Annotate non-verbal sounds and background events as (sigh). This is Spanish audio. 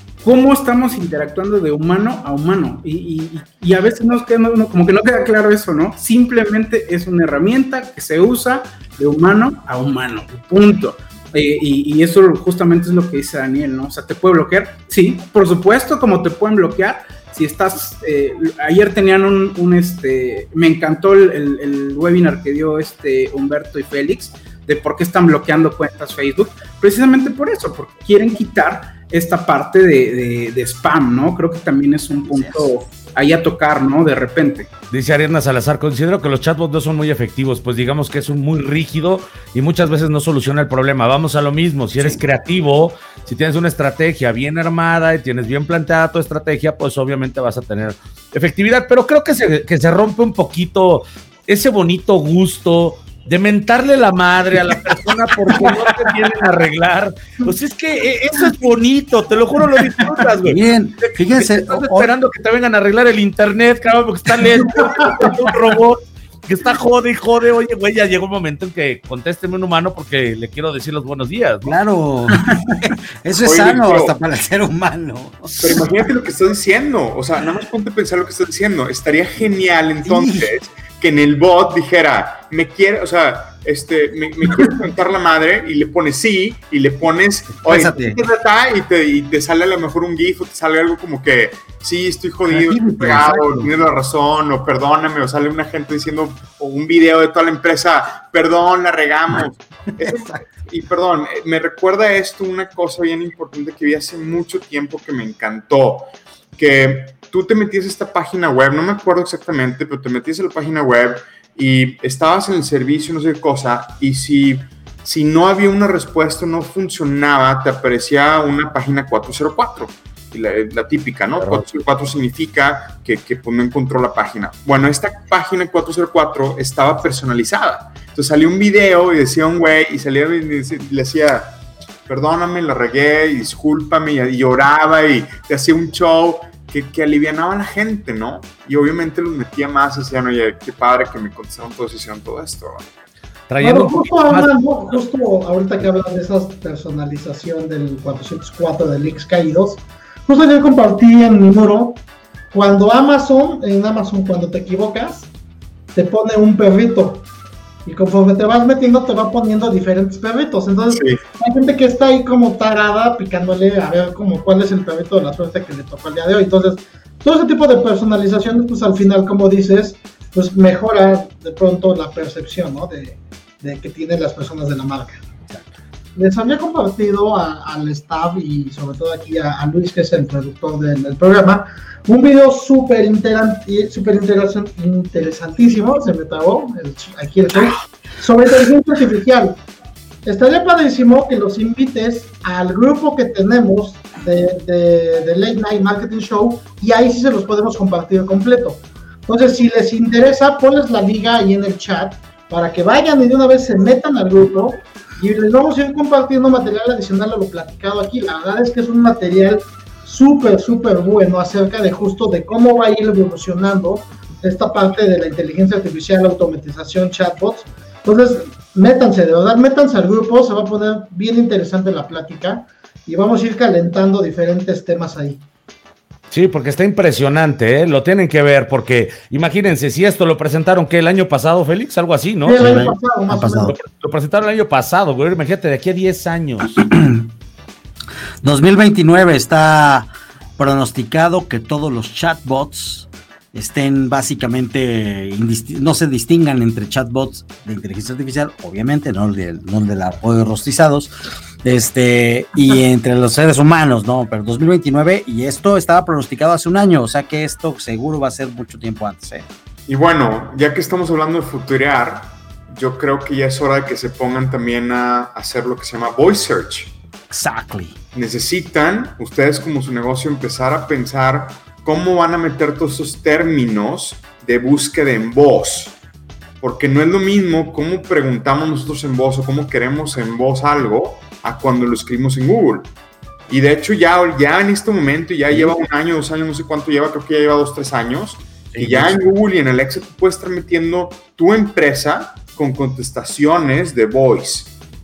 cómo estamos interactuando de humano a humano. Y, a veces nos queda, como que no queda claro eso, ¿no? Simplemente es una herramienta que se usa de humano a humano. Punto. Eh, y, eso justamente es lo que dice Daniel, ¿no? O sea, ¿te puede bloquear? Sí, por supuesto, como te pueden bloquear. Si estás, eh, ayer tenían un, este, me encantó el, webinar que dio este Humberto y Félix de por qué están bloqueando cuentas Facebook, precisamente por eso, porque quieren quitar esta parte de, de spam, ¿no? Creo que también es un punto ahí a tocar, ¿no? De repente. Dice Ariadna Salazar, considero que los chatbots no son muy efectivos, pues digamos que es un muy rígido y muchas veces no soluciona el problema. Vamos a lo mismo, si eres creativo, si tienes una estrategia bien armada y tienes bien planteada tu estrategia, pues obviamente vas a tener efectividad, pero creo que se, que se rompe un poquito ese bonito gusto de mentarle la madre a la persona porque no te vienen a arreglar. Pues es que eh, eso es bonito, te lo juro, lo disfrutas, güey. Bien, fíjense. Estás esperando que te vengan a arreglar el internet, cabrón, porque está lento, (laughs) un robot que está jode y jode. Oye, güey, ya llegó un momento en que contésteme un humano porque le quiero decir los buenos días. Claro, (laughs) eso es sano hasta para el ser humano. Pero imagínate lo que estás diciendo, o sea, nada más ponte a pensar lo que estás diciendo. Estaría genial entonces que en el bot dijera, me quiere, o sea, este, me, me quiere (laughs) contar la madre y le pones sí y le pones, oye, y te, y te sale a lo mejor un GIF o te sale algo como que, sí, estoy jodido, estoy pegado, tienes la razón, o perdóname, o sale una gente diciendo, o un video de toda la empresa, perdón, la regamos. (laughs) y perdón, me recuerda esto una cosa bien importante que vi hace mucho tiempo que me encantó, que tú te metías a esta página web, no me acuerdo exactamente, pero te metías a la página web y estabas en el servicio, no sé qué cosa, y si, si no había una respuesta, no funcionaba, te aparecía una página 404. la, la típica, ¿no? 404 significa que, que pues, no encontró la página. Bueno, esta página 404 estaba personalizada. Entonces salió un video y decía un güey y salía y le decía, perdóname, la regué, y discúlpame, y lloraba y te hacía un show que, que alivianaba a la gente, ¿no? Y obviamente los metía más, decían, oye, qué padre que me contestaron todos y hicieron todo esto. Trayendo justo, hablando, justo ahorita que hablan de esa personalización del 404 de Leaks Caídos, justo yo compartí en mi muro, cuando Amazon, en Amazon cuando te equivocas, te pone un perrito y conforme te vas metiendo te va poniendo diferentes perritos. Entonces hay gente que está ahí como tarada picándole a ver como cuál es el perrito de la suerte que le tocó el día de hoy. Entonces todo ese tipo de personalizaciones pues al final como dices pues mejora de pronto la percepción ¿no? de, de que tienen las personas de la marca. Les había compartido al staff y sobre todo aquí a, Luis, que es el productor del, programa, un video súper super interesantísimo, se me trabó, aquí el sobre inteligencia artificial. Estaría padrísimo que los invites al grupo que tenemos de, de, de, Late Night Marketing Show y ahí sí se los podemos compartir completo. Entonces, si les interesa, ponles la liga ahí en el chat para que vayan y de una vez se metan al grupo y les vamos a ir compartiendo material adicional a lo platicado aquí. La verdad es que es un material súper, súper bueno acerca de justo de cómo va a ir evolucionando esta parte de la inteligencia artificial, automatización, chatbots. Entonces, métanse, de verdad, métanse al grupo, se va a poner bien interesante la plática y vamos a ir calentando diferentes temas ahí. Sí, porque está impresionante, ¿eh? lo tienen que ver, porque imagínense, si esto lo presentaron que el año pasado, Félix, algo así, ¿no? el año pasado, Lo, presentaron el año pasado, güey, imagínate, de aquí a 10 años. (clears throat) 2029 está pronosticado que todos los chatbots estén básicamente, no se distingan entre chatbots de inteligencia artificial, obviamente, no de, no de la o de rostizados, este, y (laughs) entre los seres humanos, ¿no? Pero 2029, y esto estaba pronosticado hace un año, o sea que esto seguro va a ser mucho tiempo antes, ¿eh? Y bueno, ya que estamos hablando de futurear, yo creo que ya es hora de que se pongan también a hacer lo que se llama voice search. Exactly. Necesitan ustedes como su negocio empezar a pensar cómo van a meter todos esos términos de búsqueda en voz. Porque no es lo mismo cómo preguntamos nosotros en voz o cómo queremos en voz algo a cuando lo escribimos en Google. Y de hecho ya, ya en este momento, ya lleva un año, dos años, no sé cuánto lleva, creo que ya lleva dos, tres años, y ya en Google y en el Excel puedes estar metiendo tu empresa con contestaciones de voice.